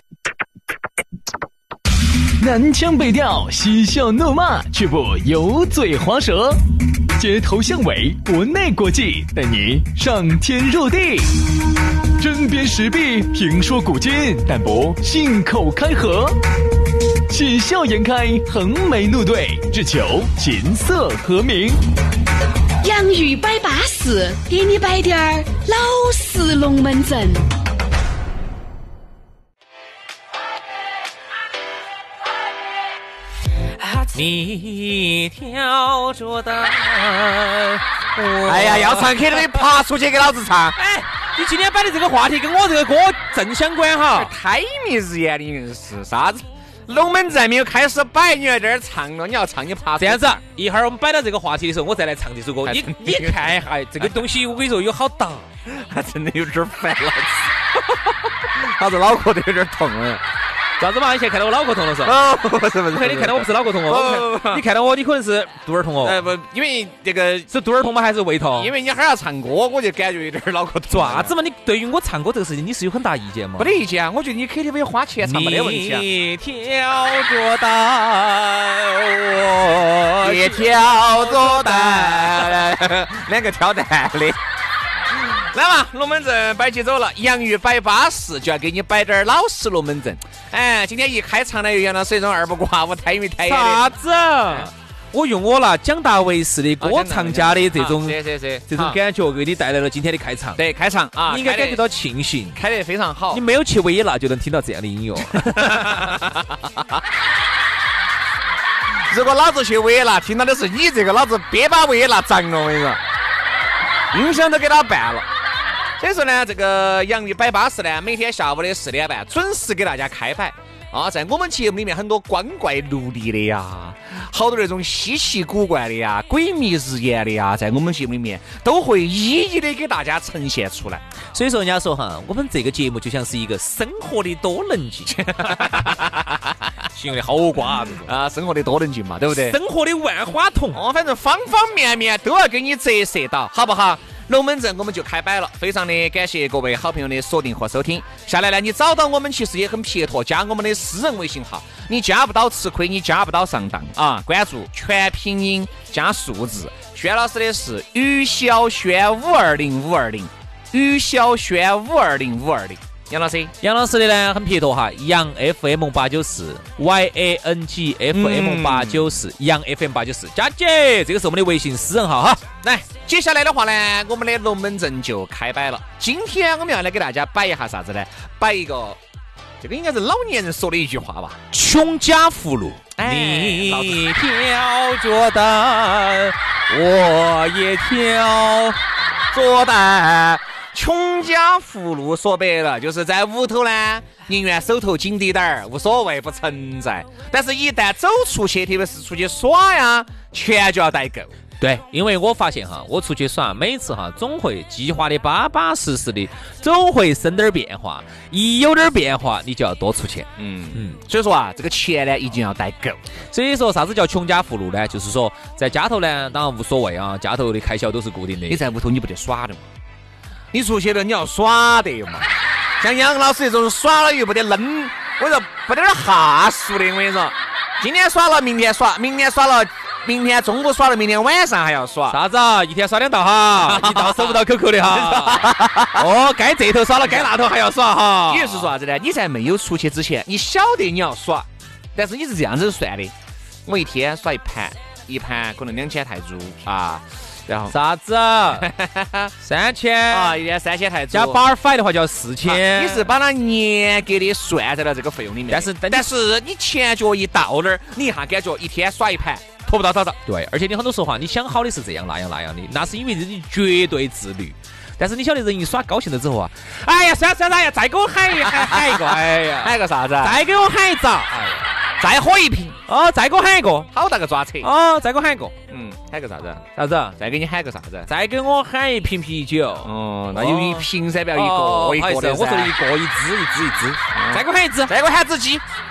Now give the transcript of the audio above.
南腔北调，嬉笑怒骂，却不油嘴滑舌；街头巷尾，国内国际，带你上天入地；针砭时弊，评说古今，但不信口开河；喜笑颜开，横眉怒对，只求琴瑟和鸣。洋芋摆巴士，给你摆点儿老式龙门阵。你挑着担， 我哎呀，要唱 KTV 爬出去给老子唱！哎，你今天摆的这个话题跟我这个歌正相关哈。太迷日眼的硬是啥子？龙门阵没有开始摆，你在这儿唱了，你要唱你爬这出去样 子，啊一会儿我们摆到这个话题的时候，我再来唱这首歌。哎你你看一下，这个东西我跟你说有好大。他 真的有点烦老子，老子 脑壳都有点痛了。 啥子嘛？你现在看到我脑壳痛了是吧？哦，不是不是，我看你看到我不是脑壳痛不哦不，我看不你看到我，你可能是肚儿痛哦，呃不，因为这个，是肚儿痛吗？还是胃痛？因为你哈儿要唱歌，我就感觉有点儿脑壳痛。爪子？嘛，你对于我唱歌这个事情你是有很大意见吗？没得意见啊，我觉得你 KTV 花钱唱没得问题啊。你 挑着担，我也挑着担，两个挑担的。来嘛，龙门阵摆起走了，洋芋摆巴适，就要给你摆点儿老实龙门阵。哎，今天一开场呢，又杨老师一种二不挂五抬一抬眼的，啥子？我用我拿蒋大为式的歌唱家的这种啊是是是这种，啊感觉，给你带来了今天的开场。对，开场啊，你应该感觉到到庆幸，开得非常好你。没有去维纳就能听到这样的音乐。 如果老子去维也纳，听到的是你这个，老子别把维也纳脏了，我跟你说，音响都给他办了。所以说呢，这个洋芋摆巴士呢，每天下午的四点半准时给大家开摆。啊，在我们节目里面，很多光怪陆离的呀，好多那种稀奇古怪的呀、鬼迷日眼的呀，在我们节目里面都会一一的给大家呈现出来。所以说，人家说哈，我们这个节目就像是一个生活的多能 镜， 形容的好瓜子，啊，生活的多能劲嘛，对不对？生活的万花筒。哦，反正方方面面都要给你折射到，好不好？龙门阵我们就开摆了，非常的感谢各位好朋友的锁定和收听。下来呢，你找到我们其实也很撇脱，加我们的私人微信号，你加不到吃亏，你加不到上当啊！关注全拼音加数字，轩老师的是于小轩五二零五二零，于小轩五二零五二零，杨老师。杨老师的呢很撇脱哈，杨 FM 八九四，Y A N G F M 八九四，杨 FM 八九四，佳姐，这个是我们的微信私人号哈。来，接下来的话呢，我们的龙门阵就开摆了。今天我们要来给大家摆一下啥子呢？摆一个，这个应该是老年人说的一句话吧？穷家富路，哎老你挑着担，我也挑。做蛋。穷家富路说白了，就是在屋头呢，宁愿手头紧滴点儿，无所谓，不存在。但是，一旦走出去，特别是出去耍呀，钱就要带够。对，因为我发现哈，我出去耍，每次哈总会计划的巴巴适适的，总会生点儿变化。一有点儿变化，你就要多出钱。嗯嗯嗯，所以说啊，这个钱呢，一定要带够。所以说啥子叫穷家富路呢？就是说在家头呢，当然无所谓啊，家头的开销都是固定的。你在屋头你不得耍的嘛，你出去了你要耍的嘛。像杨老师这种耍了又不得扔，我说不得点哈数的，我跟你说，今天耍了，明天耍，明天耍了，明天中午耍了，明天晚上还要耍。啥子啊？一天耍两道 哈，一道收不到 QQ 的 哈。哦，该这头耍了，该那头还要耍哈。也就是说啥子呢？你在没有出去之前，你晓得你要耍，但是你是这样子算的，我一天耍一盘，一盘可能两千泰铢啊，然后啥 子？三啊千一天三千泰铢加巴尔费的话就要四啊千。你是把它严格的算在了这个费用里面。但是但但是你前脚一到那儿，你一下感觉一天耍一盘，拖不到早上。对，而且你很多时候哈，你想好的是这样那样那样的，那是因为你绝对自律。但是你晓得人一耍高兴了之后啊，哎呀，算了算了，哎 呀，再给我喊一喊喊一个，哎呀，喊个啥子？啊再给我喊一遭，哎呀，再喝一瓶，哦，再给我喊一个。好大个抓扯。哦，再给我喊一个。嗯，喊个啥子？啥子？再给你喊个啥子？啊再给我喊一瓶啤酒。哦，那有一瓶噻，不要哦一不好个意一个思，的我说的嗯噻一个一只一只一只。再给我喊一只。再给我喊只 鸡。